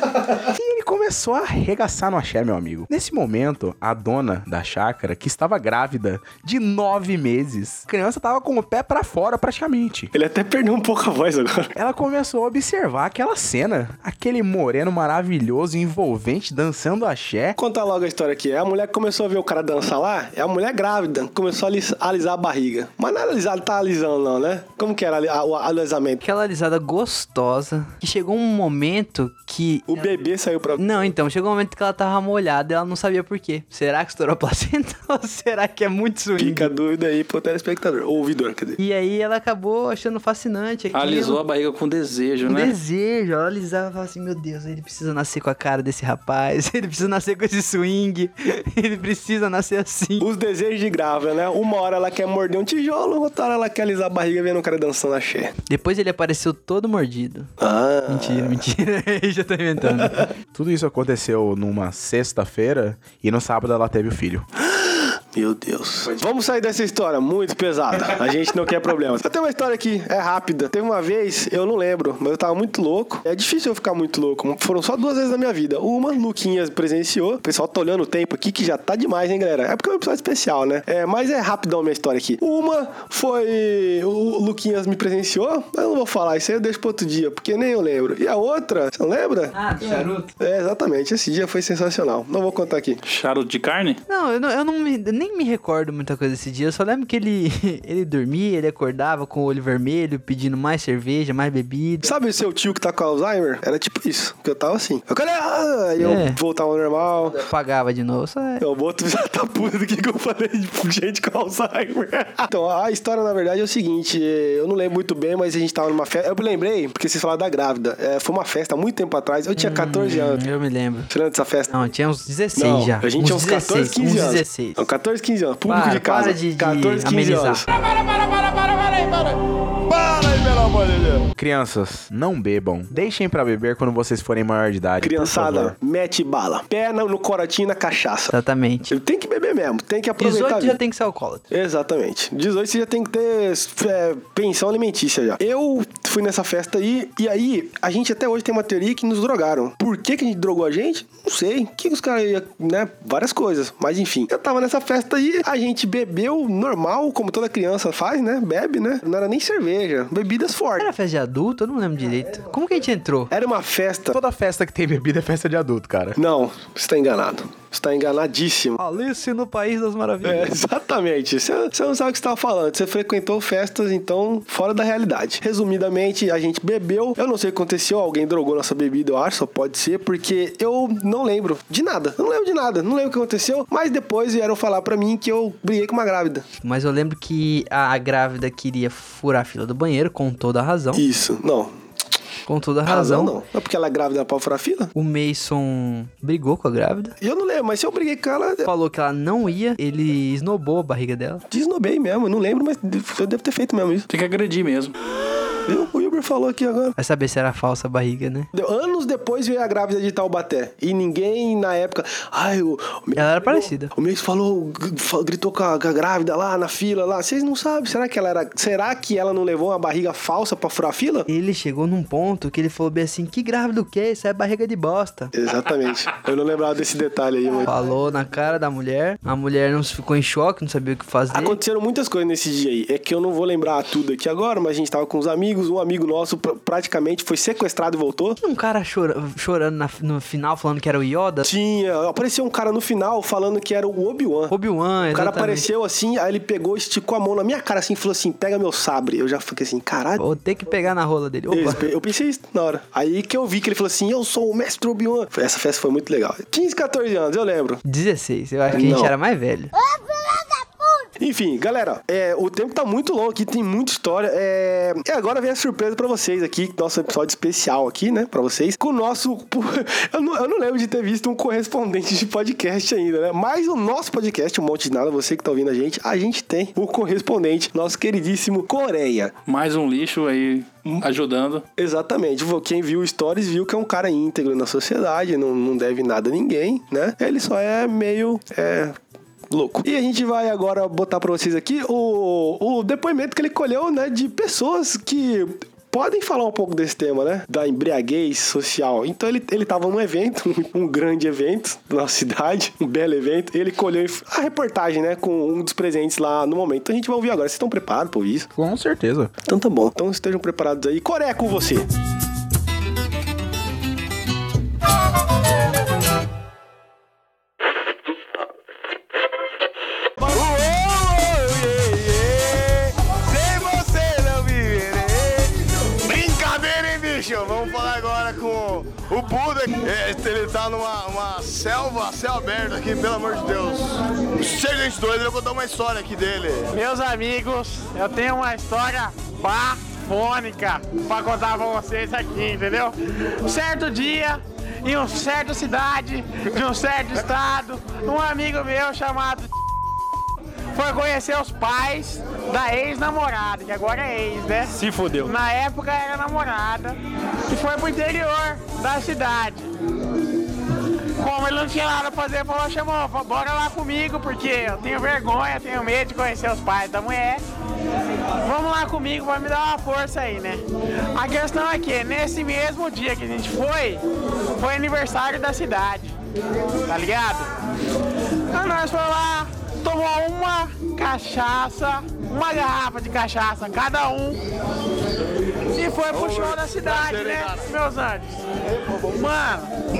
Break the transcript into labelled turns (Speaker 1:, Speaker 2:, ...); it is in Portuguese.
Speaker 1: ele come- começou a arregaçar no axé, meu amigo. Nesse momento, a dona da chácara, que estava grávida de nove meses, a criança tava com o pé pra fora praticamente.
Speaker 2: Ele até perdeu um pouco a voz agora.
Speaker 1: Ela começou a observar aquela cena, aquele moreno maravilhoso, envolvente, dançando axé.
Speaker 2: Conta logo a história aqui. É a mulher que começou a ver o cara dançar lá, é a mulher grávida, começou a alis- alisar a barriga. Mas não é alisar, tá alisando não, né? Como que era ali- a- o alisamento?
Speaker 3: Aquela alisada gostosa. Que chegou um momento que.
Speaker 2: O bebê saiu pra...
Speaker 3: Não, então, chegou um momento que ela tava molhada e ela não sabia por quê. Será que estourou a placenta ou será que é muito swing?
Speaker 2: Fica a dúvida aí pro telespectador, ouvidor, quer dizer.
Speaker 3: E aí ela acabou achando fascinante aquilo.
Speaker 4: Alisou a barriga com desejo,
Speaker 3: um
Speaker 4: né?
Speaker 3: desejo, ela alisava e falava assim, meu Deus, ele precisa nascer com a cara desse rapaz, ele precisa nascer com esse swing, ele precisa nascer assim.
Speaker 2: Os desejos de grávida, né? Uma hora ela quer morder um tijolo, outra hora ela quer alisar a barriga vendo o cara dançando axé.
Speaker 3: Depois ele apareceu todo mordido.
Speaker 2: Ah.
Speaker 3: Mentira, mentira, eu já tô inventando.
Speaker 1: Tudo isso aconteceu numa sexta-feira e no sábado ela teve o filho.
Speaker 2: Meu Deus. Vamos sair dessa história muito pesada. A gente não quer problemas. Eu tenho uma história aqui, é rápida. Teve uma vez, eu não lembro, mas eu tava muito louco. É difícil eu ficar muito louco. Foram só duas vezes na minha vida. Uma, Luquinhas presenciou. O pessoal tá olhando o tempo aqui, que já tá demais, hein, galera? É porque é um episódio especial, né? É, mas é rapidão a minha história aqui. Uma foi. O Luquinhas me presenciou. Mas eu não vou falar isso aí, eu deixo pro outro dia, porque nem eu lembro. E a outra, você não lembra?
Speaker 3: Ah, charuto.
Speaker 2: É, exatamente. Esse dia foi sensacional. Não vou contar aqui.
Speaker 4: Charuto de carne?
Speaker 3: Não, eu, não, eu não me- nem me recordo muita coisa desse dia. Eu só lembro que ele, ele dormia, ele acordava com o olho vermelho, pedindo mais cerveja, mais bebida.
Speaker 2: Sabe o seu tio que tá com Alzheimer? Era tipo isso, que eu tava assim. Eu, cadê? Ah, Aí eu
Speaker 3: É.
Speaker 2: voltava ao normal.
Speaker 3: Apagava de novo. Só é.
Speaker 2: Eu boto já tá puto do que que eu falei de gente com Alzheimer. Então, a história, na verdade, é o seguinte. Eu não lembro muito bem, mas a gente tava numa festa. Eu me lembrei, porque vocês falaram da grávida. É, foi uma festa há muito tempo atrás. Eu tinha 14 anos.
Speaker 3: Eu me lembro.
Speaker 2: Você lembra dessa festa?
Speaker 3: Não, tinha uns 16
Speaker 2: Não,
Speaker 3: já.
Speaker 2: A gente tinha uns 14, 15
Speaker 3: uns
Speaker 2: anos.
Speaker 3: 16.
Speaker 2: Não, 14, 15 anos. Público
Speaker 3: Para,
Speaker 2: de casa.
Speaker 3: para de- de
Speaker 2: 14, 15
Speaker 3: amenizar.
Speaker 2: anos.
Speaker 1: Crianças, não bebam. Deixem pra beber quando vocês forem maior de idade. por
Speaker 2: Criançada,
Speaker 1: favor.
Speaker 2: mete bala. Perna no corotinho e na cachaça.
Speaker 3: Exatamente.
Speaker 2: Tem que beber mesmo, tem que aproveitar. a
Speaker 3: 18
Speaker 2: vida.
Speaker 3: já tem que ser alcoólatra.
Speaker 2: Exatamente. 18 você já tem que ter é, pensão alimentícia já. Eu fui nessa festa aí, e aí a gente até hoje tem uma teoria que nos drogaram. Por que, que a gente drogou a gente? Não sei. O que os caras iam, né? Várias coisas. Mas enfim, eu tava nessa festa aí, a gente bebeu normal, como toda criança faz, né? Bebe, né? Não era nem cerveja, bebidas
Speaker 3: Era
Speaker 2: fortes.
Speaker 3: festa de adulto? Eu não lembro direito. Como que a gente entrou?
Speaker 2: Era uma festa.
Speaker 1: Toda festa que tem bebida é festa de adulto, cara.
Speaker 2: Não, você tá enganado. Você tá enganadíssimo.
Speaker 3: Alice no País das Maravilhas.
Speaker 2: É, exatamente. Você você não sabe o que você estava falando. Você frequentou festas, então, fora da realidade. Resumidamente, a gente bebeu. Eu não sei o que aconteceu. Alguém drogou nossa bebida, eu acho. Só pode ser, porque eu não lembro de nada. Eu não lembro de nada. Não lembro o que aconteceu. Mas depois vieram falar pra mim que eu briguei com uma grávida.
Speaker 3: Mas eu lembro que a grávida queria furar a fila do banheiro, com toda a razão.
Speaker 2: Isso. Não.
Speaker 3: Com toda a
Speaker 2: Razão,
Speaker 3: razão.
Speaker 2: não. Não é porque ela é grávida pra furar a fila?
Speaker 3: O Mason brigou com a grávida.
Speaker 2: Eu não lembro, mas se eu briguei com ela, eu
Speaker 3: Falou que ela não ia, ele esnobou a barriga dela.
Speaker 2: desnobei mesmo. Eu não lembro, mas eu devo ter feito mesmo isso.
Speaker 4: Tem que agredir mesmo.
Speaker 2: Viu? O Uber falou aqui agora.
Speaker 3: Vai saber se era falsa a barriga, né?
Speaker 2: Deu- Anos depois veio a grávida de Taubaté. E ninguém na época. Ai, o. o meu-
Speaker 3: Ela era parecida.
Speaker 2: O mês falou, gr- fa- gritou com a, com a grávida lá na fila lá. Vocês não sabem, será que ela era. Será que ela não levou uma barriga falsa pra furar a fila?
Speaker 3: Ele chegou num ponto que ele falou bem assim, que grávido que é? Isso é barriga de bosta.
Speaker 2: Exatamente. Eu não lembrava desse detalhe aí, mas.
Speaker 3: Falou na cara da mulher. A mulher não se ficou em choque, não sabia o que fazer.
Speaker 2: Aconteceram muitas coisas nesse dia aí. É que eu não vou lembrar tudo aqui agora, mas a gente tava com os amigos. Um amigo nosso pr- praticamente foi sequestrado e voltou.
Speaker 3: Tinha um cara chora- chorando na- no final, falando que era o Yoda.
Speaker 2: Tinha. Apareceu um cara no final falando que era o Obi-Wan. O
Speaker 3: Obi-Wan,
Speaker 2: cara
Speaker 3: exatamente.
Speaker 2: apareceu assim, aí ele pegou, esticou a mão na minha cara assim e falou assim: pega meu sabre. Eu já fiquei assim, caralho.
Speaker 3: Vou ter que pegar na rola dele. Opa.
Speaker 2: Eu espe- Eu pensei isso na hora. Aí que eu vi que ele falou assim: Eu sou o mestre Obi-Wan. Foi- Essa festa foi muito legal. 15, 14 anos, eu lembro.
Speaker 3: 16, eu acho que a gente
Speaker 2: Não.
Speaker 3: era mais velho.
Speaker 2: Enfim, galera, é, o tempo tá muito longo aqui, tem muita história. É... E agora vem a surpresa pra vocês aqui, nosso episódio especial aqui, né? Pra vocês. Com o nosso. Eu não, eu não lembro de ter visto um correspondente de podcast ainda, né? Mas o nosso podcast, um monte de nada, você que tá ouvindo a gente, a gente tem o correspondente, nosso queridíssimo Coreia.
Speaker 4: Mais um lixo aí ajudando.
Speaker 2: Exatamente. Vô, Quem viu o Stories viu que é um cara íntegro na sociedade, não, não deve nada a ninguém, né? Ele só é meio. É. Louco. E a gente vai agora botar pra vocês aqui o, o depoimento que ele colheu, né? De pessoas que podem falar um pouco desse tema, né? Da embriaguez social. Então ele, ele tava num evento, um, um grande evento da nossa cidade, um belo evento. Ele colheu inf- a reportagem, né? Com um dos presentes lá no momento. Então a gente vai ouvir agora. Vocês estão preparados pra ouvir isso?
Speaker 1: Com certeza.
Speaker 2: Então tá bom. Então estejam preparados aí. Coreia é com você!
Speaker 5: Sem você não viverei. Brincadeira, hein, bicho? Vamos falar agora com o Buda. É, Ele tá numa uma selva, céu aberto aqui, pelo amor de Deus. Chega gente doida, eu vou contar uma história aqui dele.
Speaker 6: Meus amigos, eu tenho uma história bafônica pra contar pra vocês aqui, entendeu? Certo dia, em uma certa cidade, de um certo estado, um amigo meu chamado foi conhecer os pais da ex-namorada, que agora é ex, né? Se fodeu. Na época era namorada, e foi pro interior da cidade. Como ele não tinha nada pra fazer, falou, chamou, falou, bora lá comigo, porque eu tenho vergonha, tenho medo de conhecer os pais da mulher. Vamos lá comigo, vai me dar uma força aí, né? A questão é que nesse mesmo dia que a gente foi, foi aniversário da cidade. Tá ligado? Então nós foi lá, tomou uma cachaça, uma garrafa de cachaça cada um. E foi pro show da cidade, né, meus anjos? Mano,